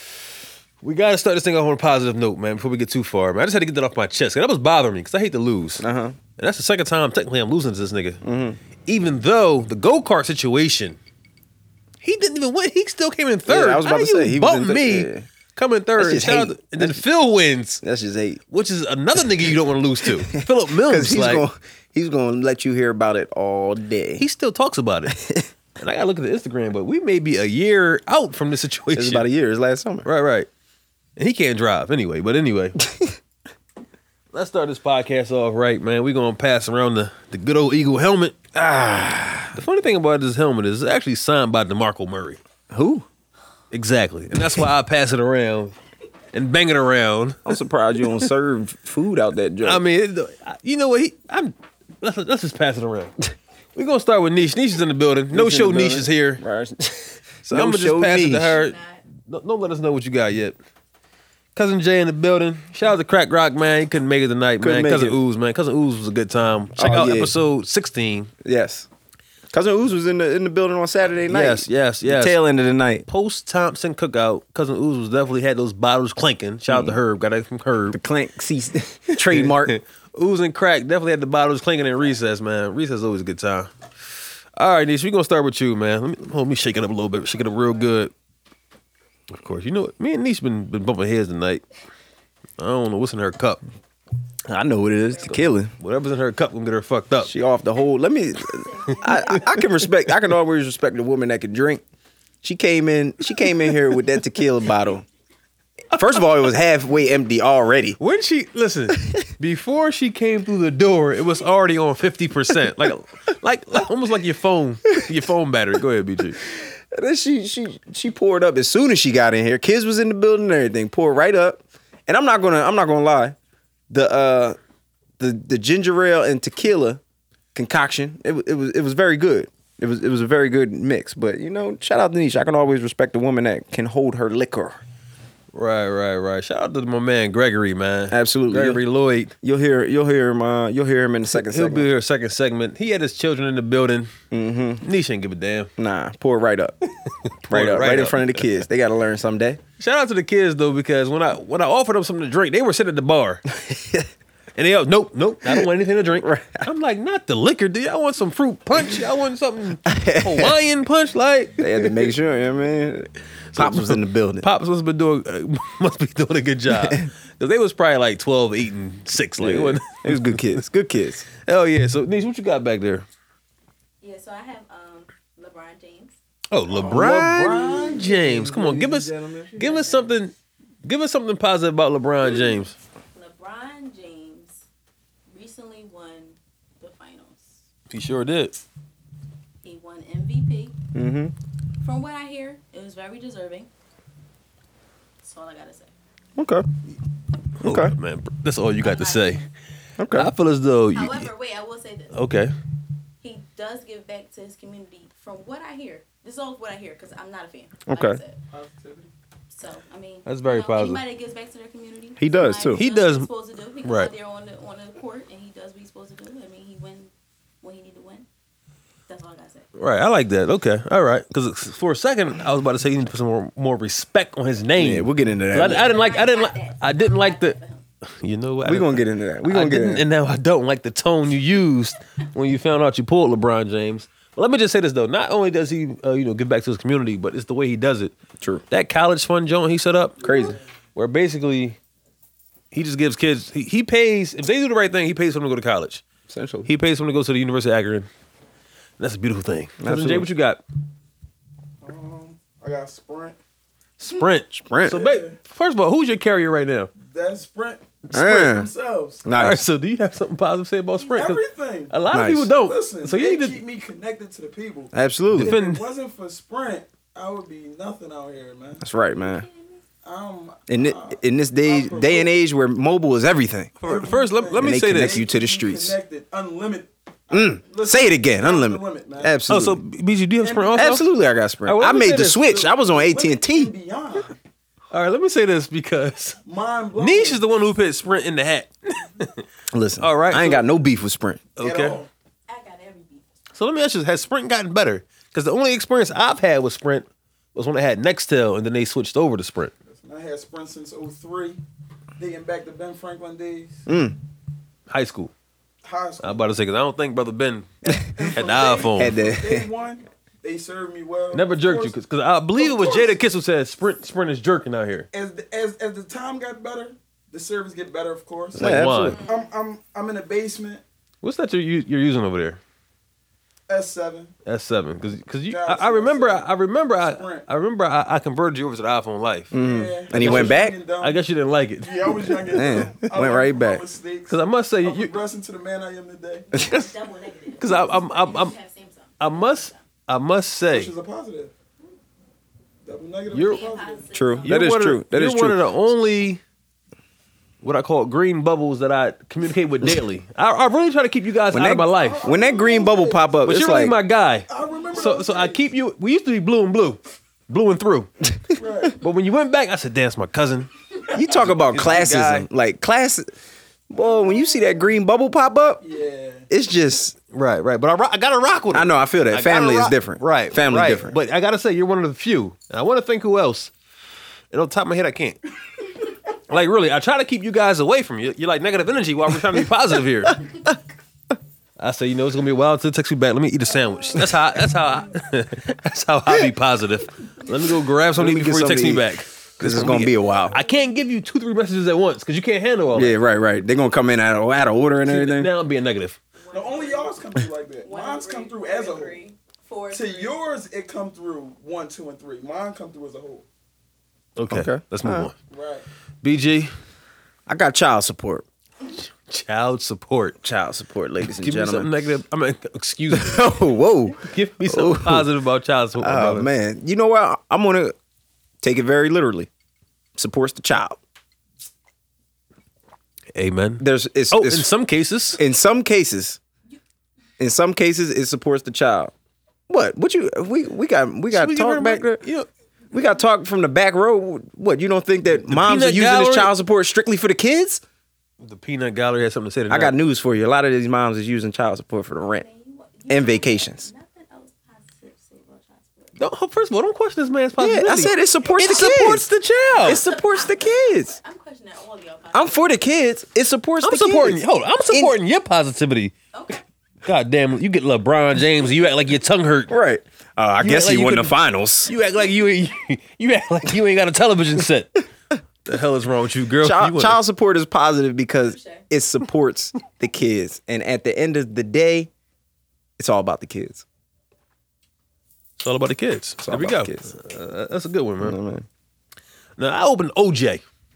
We got to start this thing off on a positive note, man. Before we get too far, man, I just had to get that off my chest. 'cause that was bothering me because I hate to lose, uh-huh. and that's the second time technically I'm losing to this nigga. Mm-hmm. Even though the go kart situation, he didn't even win. He still came in third. I was about to How say, you he was bumped in me th- yeah. coming third, That's just Shout out hate. to- and then Phil wins, That's just eight. which is another nigga you don't want to lose to. Philip Mills, Because he's like, going he's going to let you hear about it all day. he still talks about it. and I gotta look at the Instagram, but we may be a year out from this situation. it's about a year. It's last summer. Right, right. And he can't drive anyway, but anyway. Let's start this podcast off right, man. We're gonna pass around the, the good old Eagle helmet. Ah the funny thing about this helmet is it's actually signed by DeMarco Murray. Who? Exactly. And that's why I pass it around and bang it around. I'm surprised you don't serve food out that joint. I mean, it, I- you know what? He, I'm let's, let's just pass it around. We're gonna start with Niche. Niche is in the building. No Niche in show. the Niche building. is here. Right. So No I'm gonna just show pass it to niche. her. No, don't let us know what you got yet. Cousin Jay in the building. Shout out to Crack Rock, man. He couldn't make it tonight, Couldn't man. make Cousin it. Ooze, man. Cousin Ooze was a good time. Check Oh, out yeah. episode 16. yes. Cousin Ooze was in the in the building on Saturday night. Yes, yes, The yes. Tail end of the night. Post Thompson cookout, cousin Ooze was definitely had those bottles clinking. Shout out to Herb, got that from Mm. The Herb. clank ceased. trademark. Ooze and crack definitely had the bottles clinking in recess, man. Recess is always a good time. All right, Nish, we gonna start with you, man. Let me, hold me shake it up a little bit, shake it up real good. Of course, you know it. Me and Nish been been bumping heads tonight. I don't know what's in her cup. I know what it is. Tequila. Whatever's in her cup gonna get her fucked up. She off the whole. Let me. I, I, I can respect. I can always respect a woman that can drink. She came in. She came in here with that tequila bottle. First of all, it was halfway empty already. When she listen, before she came through the door, it was already on fifty percent, like, like like almost like your phone, your phone battery. Go ahead, BG. And then she she she poured up as soon as she got in here. Kids was in the building and everything. Poured right up. And I'm not gonna I'm not gonna lie. The uh the the ginger ale and tequila concoction, it, wa- it was it was very good. It was it was a very good mix. But you know, shout out to Nisha. I can always respect a woman that can hold her liquor. Right, right, right. Shout out to my man Gregory, man. Absolutely. Gregory Lloyd. You'll hear you'll hear him uh, you'll hear him in the second He'll be segment. here second segment. He had his children in the building. Mm-hmm. Nisha ain't give a damn. Nah, pour right up. right it up, right right, in up. front of the kids. They gotta learn someday. Shout out to the kids though, because when I when I offered them something to drink, they were sitting at the bar. And they all, nope, nope, I don't want anything to drink. I'm like, not the liquor, dude. I want some fruit punch. I want something Hawaiian punch. Like, They had to make sure, you know what I mean? Pops was in the building. Pops must be doing uh, must be doing a good job because they was probably like twelve, eight, and six. Like, Yeah. what- It was good kids. Good kids. hell yeah! So, Nish, what you got back there? Yeah, so I have um LeBron James. Oh, LeBron, James! Come on, give us give us something, give us something positive about LeBron James. LeBron James recently won the finals. He sure did. He won MVP. Mm-hmm. From what I hear, it was very deserving. That's all I gotta say. Okay. Okay. man, that's all you got to say. Okay. I feel as though, Oh, you, However, wait, I will say this. okay, He does give back to his community. From what I hear, this is all what I hear because I'm not a fan. Like I Okay. said. So I mean, That's very you know, positive. Anybody that gives back to their community, He does, too. He He does. What does- he's supposed to do. He goes right. out there on the on the court and he does what he's supposed to do. I mean, he win when he need to win. That's all I gotta say. right? I like that. Okay, all right. Because for a second, I was about to say you need to put some more, more respect on his name. Yeah, we'll get into I, I that. didn't like. I didn't Not like. that. I didn't like the. Not that for him. You know what? We're gonna get into that. We're I gonna get didn't, into and now I don't like the tone you used when you found out you pulled LeBron James. Well, let me just say this though: not only does he, uh, you know, give back to his community, but it's the way he does it. True. That college fund joint he set up, Crazy. where basically he just gives kids. He, he pays if they do the right thing. He pays for them to go to college. Essentially. He pays for them to go to the University of Akron. That's a beautiful thing. Cousin Jay, Absolutely. what you got? Um, I got Sprint. Sprint. Sprint. So, babe, first of all, who's your carrier right now? That's Sprint Yeah. themselves. All right. Nice. So, do you have something positive to say about Sprint? 'Cause Everything. A lot Nice. of people don't. Listen, so they you need keep to. me connected to the people. If Absolutely. Defend- it wasn't for Sprint, I would be nothing out here, man. That's right, man. Um, In this, in this day day and age where mobile is everything. First, let, let And me they say connect this. you to the keep me streets. Mm. Connected, unlimited. Say it again. Unlimited. Unlimited, man. Oh, so Absolutely. BG, do you have Sprint also? Absolutely, I got Sprint. All right, well, I let me say made the this. switch. I was on AT and Unlimited T. and Beyond. All right, let me say this because Mind blowing. Niche is the one who put Sprint in the hat. Listen, All right, I ain't so- got no beef with Sprint. Okay. I got every beat. So let me ask you: Has Sprint gotten better? Because the only experience I've had with Sprint was when I had Nextel, and then they switched over to Sprint. I had Sprint since 03, digging back to Ben Franklin days, Mm. High school. high I'm school. about to say because I don't think Brother Ben had the iPhone. Had Day that. one, they served me well. Never Of jerked you course, because I believe it was Of course. Jada Kiss who said Sprint Sprint is jerking out here. as, the- as as the time got better, the service get better, of course. Like Yeah, wine. absolutely. I'm I'm I'm in the basement. What's that you're, u- you're using over there? S seven. S seven because because you Yeah, I, I remember I, S7. I remember I, Sprint. I remember I, I converted you over to the iPhone Life. Mm-hmm. And he went back? I guess you didn't like it Yeah, I was young. and Man, dumb. I went learned right from back. My mistakes. because I must say I'm you progressing to the man I am today, Double negative. because I, I'm I'm, I'm You have Samsung. I must I must which say is a positive. Double negative. You're- is a positive. True. you're That is one of the- true. That you're is one of true. the only what I call green bubbles that I communicate with daily. I, I really try to keep you guys When out that, of my life, when that green bubble pop up, but it's you're like really my guy. I remember. So those so I days. keep you. We used to be blue and blue, blue and through, Right. but when you went back, I said, "Dance, my cousin." You talk about He's a good classism, like class. Boy, when you see that green bubble pop up, Yeah. it's just Right, right. But I, ro- I gotta rock with it. I know, I feel that. gotta Family is rock- different. Right. Family right. different. But I gotta say, you're one of the few. And I wanna think who else. And on top of my head, I can't. like really, I try to keep you guys away from you. You're like negative energy while we're trying to be positive here. I say, you know, it's gonna be a while until it takes me back. Let me eat a sandwich. That's how. That's how. I, that's how I be positive. Let me go grab something Let me get before he takes something me to eat. back. this is gonna be a while. I can't give you two, three messages at once because you can't handle all yeah, that. right, right. They're gonna come in out of, out of order and everything. Now I'm being negative. No, only y'all's come through like that. Mine's come through as a whole. Four, To three. yours, it come through one, two, and three. Mine come through as a whole. Okay. Okay. Let's move All on. right. Right. BG, I got child support. child support. Child support, ladies and Give gentlemen. me something negative. I mean, excuse me. oh, whoa. Give me something Ooh. positive about child support. Oh brother. man. You know what? I'm gonna take it very literally. Supports the child. Amen. There's it's, oh, in it's some cases, in some cases, in some cases, it supports the child. What? What you? We we got we got we get rid talk of back my- there. We got talk from the back row. What? You don't think that moms are peanut using this gallery? child support strictly for the kids? the peanut gallery has something to say. Tonight. I got news for you. A lot of these moms is using child support for the rent. And vacations. Nothing else positive to say about child support. Don't, oh, first of all, don't question this man's Yeah, positivity. I said it supports It the kids. supports the child. It supports the kids. I'm questioning all of y'all. I'm for the kids. It supports I'm the supporting. kids. Hold, on, I'm supporting your positivity. Okay. God damn, you get LeBron James, and you act like your tongue hurt. Right. Uh, I guess like he you won the couldn't- finals. You act like you ain't. You act like you ain't got a television set. the hell is wrong with you, girl? You Child, wanna- child support is positive because Touche. it supports the kids. And at the end of the day, it's all about the kids. It's all about the kids. all There we go. about the kids. Uh, that's a good one, man. man. Now I opened OJ.